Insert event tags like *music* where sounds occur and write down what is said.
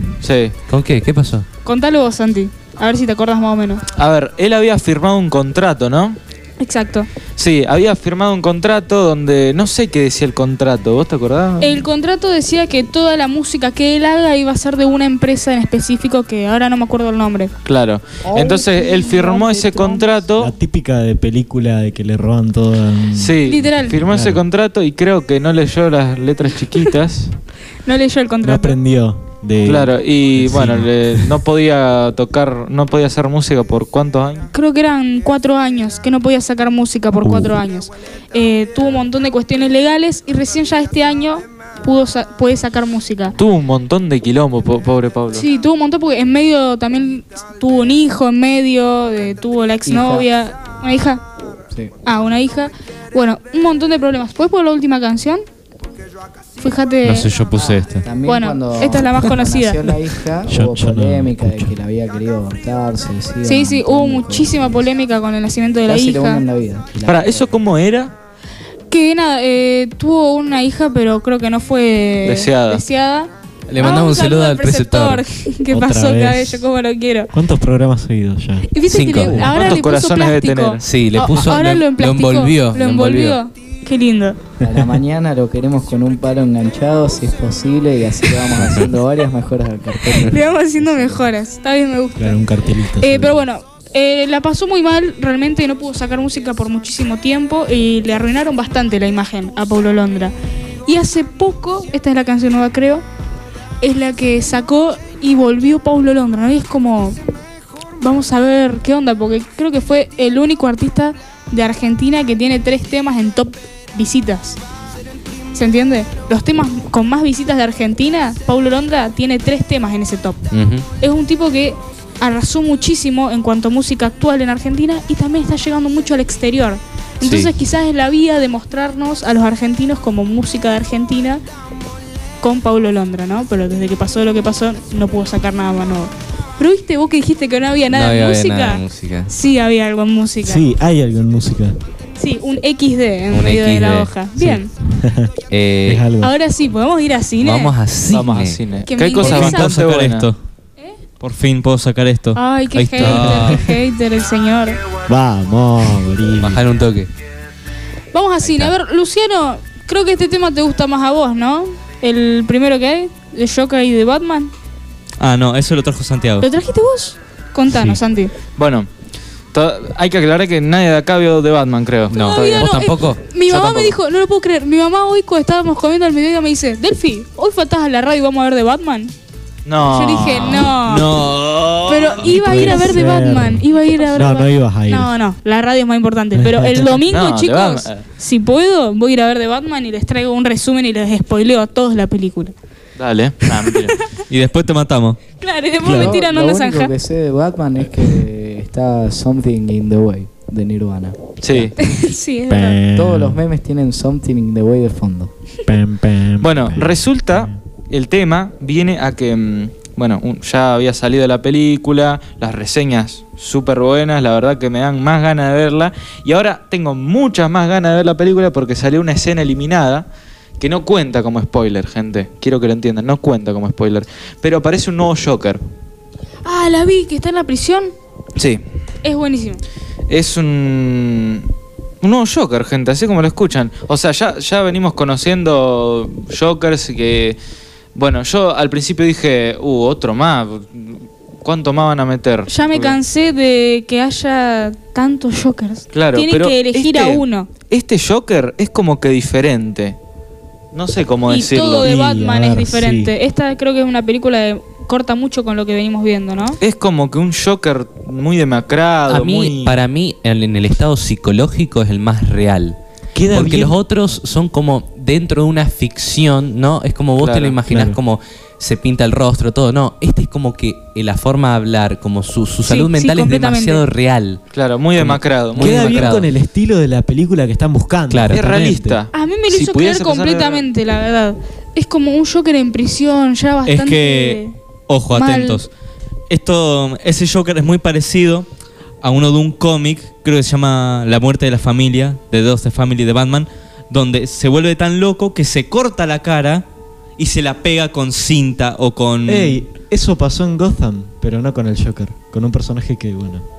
Sí. ¿Con qué? ¿Qué pasó? Contalo vos, Santi. A ver si te acordás más o menos. A ver, él había firmado un contrato, ¿no? Exacto. Sí, había firmado un contrato donde no sé qué decía el contrato, ¿vos te acordás? El contrato decía que toda la música que él haga iba a ser de una empresa en específico que ahora no me acuerdo el nombre. Claro. Oh, Entonces él firmó ese La contrato. típica de película de que le roban todo. en- Sí, Literal. firmó ese Claro. contrato y creo que no leyó las letras chiquitas. No leyó el No contrato. aprendió. De, Claro, y Sí. bueno, le- no podía tocar, no podía hacer música por cuántos años. Creo que eran cuatro años, que no podía sacar música por cuatro años. Eh, tuvo un montón de cuestiones legales y recién ya este año pudo sa- puede sacar música. Tuvo un montón de quilombo, po- pobre Pablo. Sí, tuvo un montón porque en medio también tuvo un hijo, en medio eh, tuvo la exnovia, una hija. Sí. Ah, una hija. Bueno, un montón de problemas. ¿Puedes por la última canción? Fíjate. yo puse esta. También Bueno, cuando esta es *laughs* la más cuando conocida. Nació *laughs* la hija, Yo- hubo yo no polémica de escucho. que la había querido abortar, suicidio. Sí, un sí, montón hubo de muchísima cosas. polémica con el nacimiento de la Casi le hunden la hija. vida. Y la- Para, ¿eso cómo era? Que nada, eh, tuvo una hija, pero creo que no fue Deseada. deseada. Le mandamos Ah, un saludo al preceptor. *laughs* ¿Qué Otra pasó, vez. cabello? ¿Cómo lo quiero? ¿Cuántos programas seguidos ya? Y viste que Cinco. le- ahora ¿Cuántos le puso corazones debe plástico. tener? Sí, le A- puso. ahora lo, lo, lo emplasticó, envolvió. Lo envolvió. Qué lindo. A la mañana lo queremos con un palo enganchado, si es posible, y así vamos haciendo varias mejoras al *laughs* cartel. Le vamos haciendo mejoras. Está bien, me gusta. Claro, un cartelito. Eh, pero bueno, eh, la pasó muy mal, realmente no pudo sacar música por muchísimo tiempo y le arruinaron bastante la imagen a Paulo Londra. Y hace poco, esta es la canción nueva creo, es la que sacó y volvió Paulo Londra, ¿no? Y es como, vamos a ver qué onda, porque creo que fue el único artista de Argentina que tiene tres temas en top visitas. ¿Se entiende? Los temas con más visitas de Argentina, Paulo Londra tiene tres temas en ese top Ujú. es un tipo que arrasó muchísimo en cuanto a música actual en Argentina y también está llegando mucho al exterior. Entonces Sí. quizás es la vía de mostrarnos a los argentinos como música de Argentina con Paulo Londra, ¿no? Pero desde que pasó lo que pasó no pudo sacar nada más nuevo. Pero viste vos que dijiste que no había nada no en había música. nada de música. Sí había algo en música. Sí, hay algo en música. *laughs* Sí, un XD en Un medio de la XD, hoja. sí. Bien. Eh, es algo. Ahora sí, podemos ir a cine. vamos a cine. Vamos a cine. Que Que hay me Por cosas fin interesa. puedo bastante sacar buenas. esto. Por fin puedo sacar esto. ¿Eh? Ay, qué Ahí hater, está. *laughs* qué hater el señor. Vamos, Brini. Bajar un toque. Vamos a cine. A ver, Luciano, creo que este tema te gusta más a vos, ¿no? El primero que hay, de Joker y de Batman. Ah, no, eso lo trajo Santiago. ¿Lo trajiste vos? Sí. Contanos, Santi. Bueno, To- Hay que aclarar que nadie de acá vio de Batman, creo. No. Todavía. ¿Vos eh, tampoco? mi Yo mamá tampoco. me dijo, no lo puedo creer. Mi mamá hoy cuando estábamos comiendo al mediodía me dice, Delphi, ¿hoy faltás a la radio y vamos a ver de Batman? No. Yo dije, no. No. Pero iba a ir a ver de ser. Batman. Iba a ir a ver No, de no Batman. ibas a ir. No, no, la radio es más importante. Pero el domingo, No, de chicos, Batman. si puedo, voy a ir a ver de Batman y les traigo un resumen y les spoileo a todos la película. Dale. Nah, Ah, mentira. Y después te matamos. Claro, y después Claro, me tiran lo una único zanja. *laughs* que sé de Batman es que está Something in the Way de Nirvana. *laughs* sí. sí, es verdad. Todos los memes tienen Something in the Way de fondo. Pam, pam, Bueno, pam. resulta, el tema viene a que, mm, bueno, un- ya había salido la película, las reseñas súper buenas, la verdad que me dan más ganas de verla, y ahora tengo muchas más ganas de ver la película porque salió una escena eliminada que no cuenta como spoiler, gente, quiero que lo entiendan, no cuenta como spoiler, pero aparece un nuevo Joker. Ah, la vi, que está en la prisión. Sí, Es buenísimo. es un, un nuevo Joker, gente, así como lo escuchan. O sea, ya, ya venimos conociendo Jokers que, bueno, yo al principio dije, uh, otro más, ¿cuánto más van a meter? Ya me Porque- cansé de que haya tantos Jokers. Claro, Tienen pero que elegir a este- uno. Este Joker es como que diferente. No sé cómo y decirlo. todo de Sí, Batman a es ver, diferente. Esta creo que es una película que corta mucho con lo que venimos viendo, ¿no? Es como que un Joker muy demacrado, A mí, muy... para mí, en, en el estado psicológico es el más real. Queda Porque bien. los otros son como dentro de una ficción, ¿no? Es como vos te Claro, lo imaginás claro. como se pinta el rostro, todo. No, este es como que eh, la forma de hablar, como su, su Sí, salud sí, mental es completamente. demasiado real. Claro, muy demacrado. Muy Queda Queda bien con bien demacrado. con el estilo de la película que están buscando. Claro. Es realista. A mí me lo Si hizo pudiese creer pasar de verdad. completamente, la verdad. Es como un Joker en prisión, ya bastante. Es que, ojo, mal. atentos. Esto, ese Joker es muy parecido a uno de un cómic, creo que se llama La muerte de la familia, de Dos de Family de Batman, donde se vuelve tan loco que se corta la cara y se la pega con cinta o con... Ey, eso pasó en Gotham, pero no con el Joker. Con un personaje que, bueno.